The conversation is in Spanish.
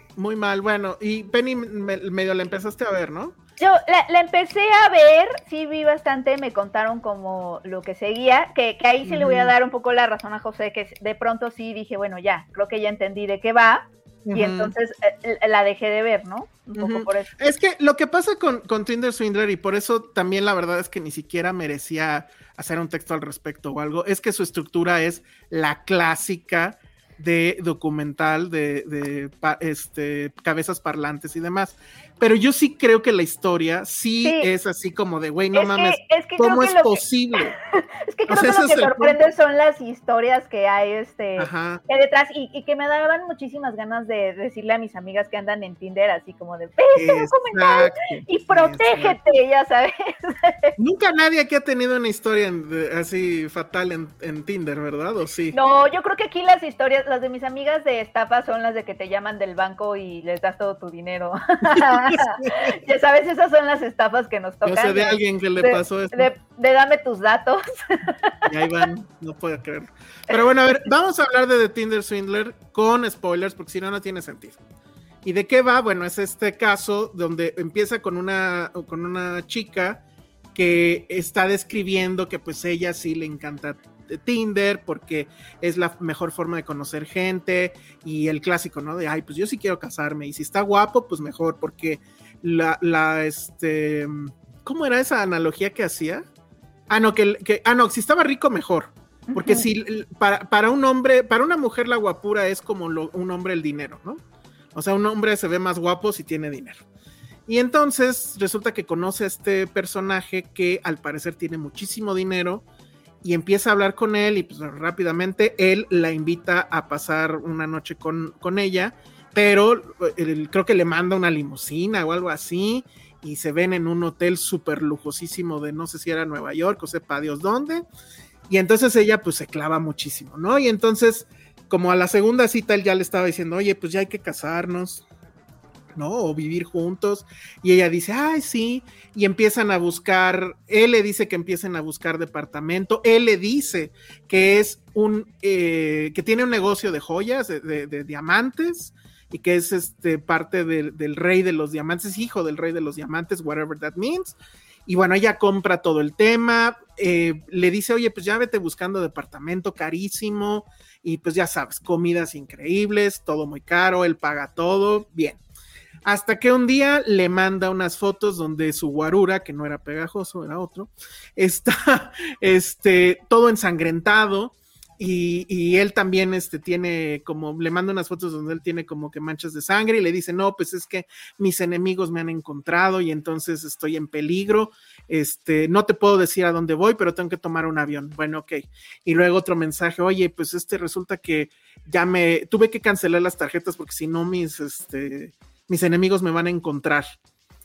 Muy mal, bueno. Y Penny me- medio la empezaste a ver, ¿no? Yo la, la empecé a ver, sí vi bastante, me contaron como lo que seguía, que, que ahí sí le voy a dar un poco la razón a José, que de pronto sí dije, bueno, ya, creo que ya entendí de qué va, y entonces eh, la dejé de ver, ¿no? Un poco por eso. Es que lo que pasa con, con Tinder Swindler, y por eso también la verdad es que ni siquiera merecía hacer un texto al respecto o algo, es que su estructura es la clásica de documental de, este, cabezas parlantes y demás. Pero yo sí creo que la historia sí, Sí. es así como de, güey, no es, mames, que, es que ¿cómo es que- posible? es que O creo sea, que lo que sorprende son las historias que hay este, que detrás y, y que me daban muchísimas ganas de decirle a mis amigas que andan en Tinder así como de, ve este documental y protégete, ya sabes. Nunca nadie que ha tenido una historia en- así fatal en, en Tinder, ¿verdad? ¿O sí? No, yo creo que aquí las historias, las de mis amigas de estafa son las de que te llaman del banco y les das todo tu dinero. ya sabes, esas son las estafas que nos Yo tocan. sé de alguien que le de- pasó eso. De, de dame tus datos. Y ahí van, no puedo creerlo. Pero bueno, a ver, vamos a hablar de The Tinder Swindler con spoilers, porque si no, no tiene sentido. ¿Y de qué va? Bueno, es este caso donde empieza con una, con una chica que está describiendo que pues ella sí le encanta Tinder porque es la mejor forma de conocer gente y el clásico, ¿no? De, ay, pues yo sí quiero casarme y si está guapo, pues mejor porque la, la, este, ¿cómo era esa analogía que hacía? Ah, no, que, que- ah, no, si estaba rico, mejor. Porque si para, para, un hombre, para una mujer la guapura es como lo, un hombre el dinero, ¿no? O sea, un hombre se ve más guapo si tiene dinero. Y entonces resulta que conoce a este personaje que al parecer tiene muchísimo dinero y empieza a hablar con él y pues rápidamente él la invita a pasar una noche con, con ella, pero creo que le manda una limusina o algo así y se ven en un hotel súper lujosísimo de no sé si era Nueva York o sepa Dios dónde. Y entonces ella pues se clava muchísimo, ¿no? Y entonces como a la segunda cita él ya le estaba diciendo, oye, pues ya hay que casarnos, ¿no? O vivir juntos. Y ella dice, ay, sí. Y empiezan a buscar, él le dice que empiecen a buscar departamento. Él le dice que es un, eh, que tiene un negocio de joyas, de, diamantes. Y que es este parte del rey de los diamantes, hijo del rey de los diamantes, whatever that means. Y bueno, ella compra todo el tema, eh, le dice, oye, pues ya vete buscando departamento carísimo, y pues ya sabes, comidas increíbles, todo muy caro, él paga todo, bien. Hasta que un día le manda unas fotos donde su guarura, que no era pegajoso, era otro, está este, todo ensangrentado, y, él también este, tiene como, le manda unas fotos donde él tiene como que manchas de sangre y le dice, no, pues es que mis enemigos me han encontrado y entonces estoy en peligro. Este, no te puedo decir a dónde voy, pero tengo que tomar un avión. Bueno, ok. Y luego otro mensaje, oye, pues este resulta que ya me, tuve que cancelar las tarjetas porque si no mis, este, mis enemigos me van a encontrar.